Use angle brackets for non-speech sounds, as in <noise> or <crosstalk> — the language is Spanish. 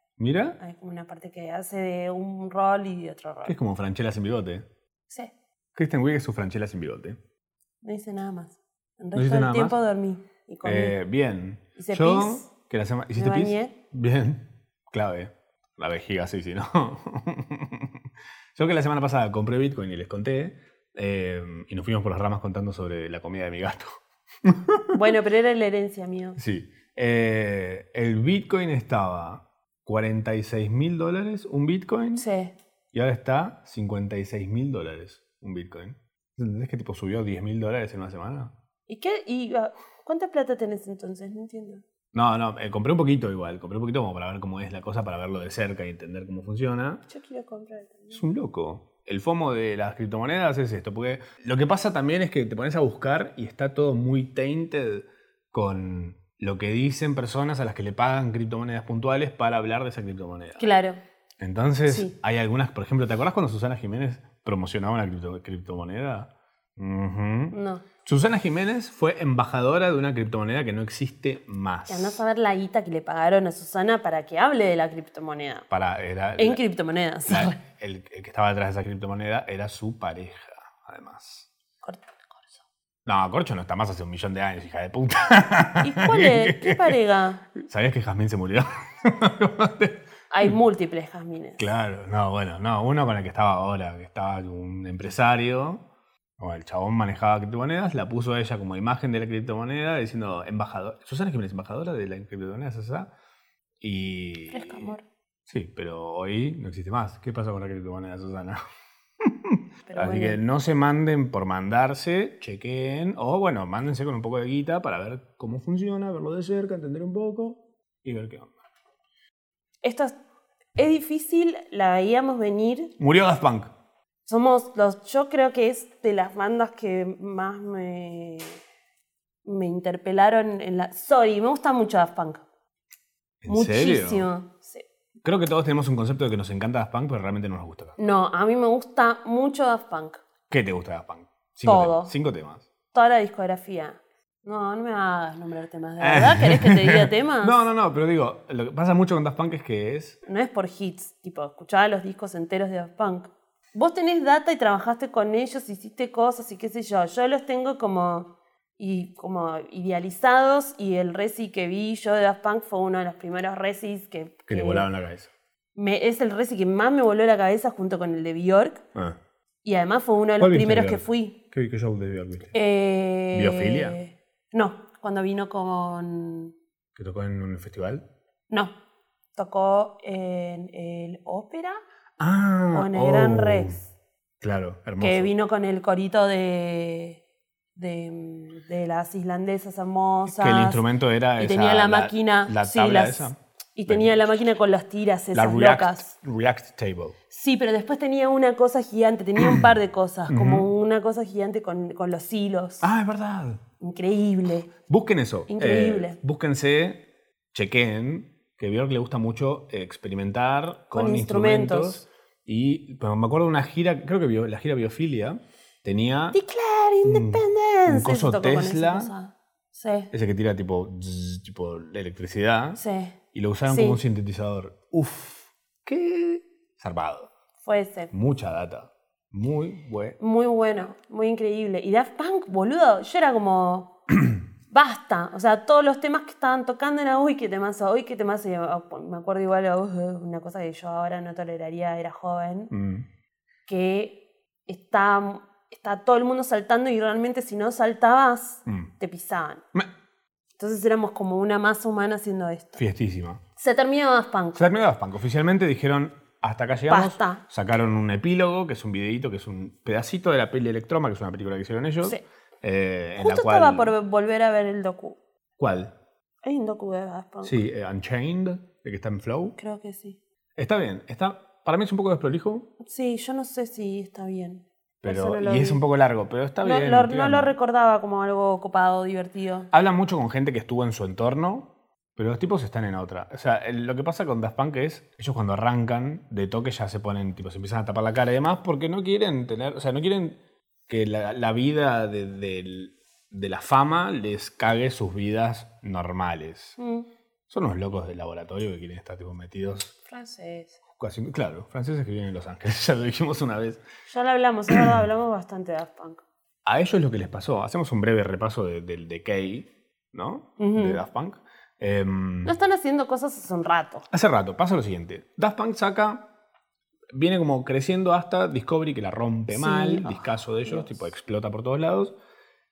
Mira, Hay como una parte que hace de un rol y de otro que es rol. como Franchella sin bigote. Sí, Kristen Wiig es su Franchella sin bigote. no hice nada más. El ¿No resto hiciste del nada tiempo dormí y comí. Eh, bien. Hice Yo, pis. que la semana... ¿Hiciste Me pis? bañé. Bien. Clave. La vejiga, sí, sí, ¿no? <laughs> Yo que la semana pasada compré Bitcoin y les conté. eh, y nos fuimos por las ramas contando sobre la comida de mi gato. Bueno, pero era la herencia mío. Sí. Eh, el Bitcoin estaba 46 mil dólares, un Bitcoin. Sí. Y ahora está 56 mil dólares, un Bitcoin. ¿Entendés que tipo subió 10 mil dólares en una semana? ¿Y qué? ¿Y ah, cuánta plata tenés entonces? No entiendo. No, no, eh, compré un poquito igual. Compré un poquito como para ver cómo es la cosa, para verlo de cerca y entender cómo funciona. Yo quiero comprar también. Es un loco. El FOMO de las criptomonedas es esto, porque lo que pasa también es que te pones a buscar y está todo muy tainted con lo que dicen personas a las que le pagan criptomonedas puntuales para hablar de esa criptomoneda. Claro. Entonces, Sí. hay algunas, por ejemplo, ¿te acuerdas cuando Susana Jiménez promocionaba una cripto- criptomoneda? Ujú. No. Susana Jiménez fue embajadora de una criptomoneda que no existe más. Que andás a ver la guita que le pagaron a Susana para que hable de la criptomoneda. Para, era, En la- criptomonedas. la- el, el que estaba detrás de esa criptomoneda era su pareja, además. Corta, corta. No, Corcho no está más hace un millón de años, hija de puta. <laughs> ¿Y cuál es? ¿Qué pareja? ¿Sabías que Jazmín se murió? <laughs> Hay Mm. múltiples jazmines. claro, no, bueno, no, uno con el que estaba ahora, que estaba como un empresario. o el chabón manejaba criptomonedas, la puso a ella como imagen de la criptomoneda, diciendo embajadora. Susana Jiménez, embajadora de la criptomoneda, ¿sabes? Y. Fresco, amor. Sí, pero hoy no existe más. ¿Qué pasa con la criptomoneda, Susana? Pero Así bueno. que no se manden por mandarse, chequeen, o bueno, mándense con un poco de guita para ver cómo funciona, verlo de cerca, entender un poco y ver qué onda. Esto es, es difícil, la veíamos venir. Murió Daft Punk. Somos los, yo creo que es de las bandas que más me, me interpelaron en la. Sorry, me gusta mucho Daft Punk. ¿En Muchísimo. serio? Sí. Creo que todos tenemos un concepto de que nos encanta Daft Punk, pero realmente no nos gusta. No, a mí me gusta mucho Daft Punk. ¿Qué te gusta de Daft Punk? Cinco Todo. temas. Cinco temas. Toda la discografía. No, no me hagas nombrar temas. ¿De verdad querés que te <laughs> diga temas? No, no, no, pero digo, lo que pasa mucho con Daft Punk es que es... No es por hits, tipo, escuchaba los discos enteros de Daft Punk. Vos tenés data y trabajaste con ellos, hiciste cosas y qué sé yo. Yo los tengo como, y, como idealizados y el resi que vi yo de Daft Punk fue uno de los primeros resis que, Que le volaron la cabeza. me- es el resi que más me voló la cabeza junto con el de Bjork Ah. y además fue uno de los ¿Cuál viste de primeros que Bjork? fui. ¿Qué, qué show de Björk viste? Eh, ¿Biofilia? No, cuando vino con... ¿Que tocó en un festival? No, tocó en el ópera Ah, o en el Gran oh. Rex. Claro, hermoso. que vino con el corito de, de, mm, de las islandesas hermosas. Que el instrumento era Y esa, tenía la, máquina. La sí, tabla las- esa. Y tenía la máquina con las tiras La esas locas. React, React Table. Sí, pero después tenía una cosa gigante, tenía un par de cosas, como una cosa gigante con, con los hilos. Ah, es verdad. Increíble. Busquen eso. Increíble. Eh, búsquense, chequen, que Björk le gusta mucho experimentar con, Con instrumentos. instrumentos. Y pero me acuerdo de una gira, creo que bio- la gira Biofilia, tenía Declare un Independence. coso Se tocó con esa Tesla. cosa. Sí, ese que tira tipo, zzz, tipo la electricidad sí. y lo usaron Sí. como un sintetizador. Uf, qué zarpado. Fue ese. Mucha data. Muy bueno. Muy bueno, muy increíble. Y Daft Punk, boludo, yo era <clears throat> como. Basta. O sea, todos los temas que estaban tocando era, uy, qué temazo, uy, qué temazo. Y oh, me acuerdo igual, uh, una cosa que yo ahora no toleraría, era joven, Mm, que está, está todo el mundo saltando y realmente si no saltabas, Mm. te pisaban. Entonces éramos como una masa humana haciendo esto. Fiestísima. Se terminó Daft Punk. Se terminó Daft Punk. Oficialmente dijeron, hasta acá llegamos. Basta. Sacaron un epílogo, que es un videíto, que es un pedacito de la peli Electroma, que es una película que hicieron ellos. Sí. eh, en Justo la cual- estaba por volver a ver el docu. ¿Cuál? Hay un docu de Daft Punk. Sí, eh, Unchained, de que está en Flow. Creo que sí. Está bien. Está, para mí es un poco desprolijo, Sí, yo no sé si está bien. pero, Eso no lo y vi. es un poco largo, pero está No bien. lo, no digamos. lo recordaba como algo copado, divertido. Habla mucho con gente que estuvo en su entorno, pero los tipos están en otra. O sea, el- lo que pasa con Daft Punk es, ellos cuando arrancan de toque ya se ponen, tipo, se empiezan a tapar la cara y demás porque no quieren tener, o sea, no quieren que la, la vida de, del- de la fama les cague sus vidas normales. Mm, Son unos locos de laboratorio que quieren estar, tipo, metidos. francés. casi- claro, franceses que viven en Los Ángeles, <laughs> ya lo dijimos una vez. Ya lo hablamos, es verdad, hablamos bastante de Daft Punk. A ellos lo que les pasó, hacemos un breve repaso de- del decay, ¿no? Ujú. De Daft Punk. Em, No están haciendo cosas hace un rato. Hace rato, pasa lo siguiente. Daft Punk saca, viene como creciendo hasta Discovery, que la rompe Sí. mal, Ah, discazo de ellos, Dios. tipo explota por todos lados.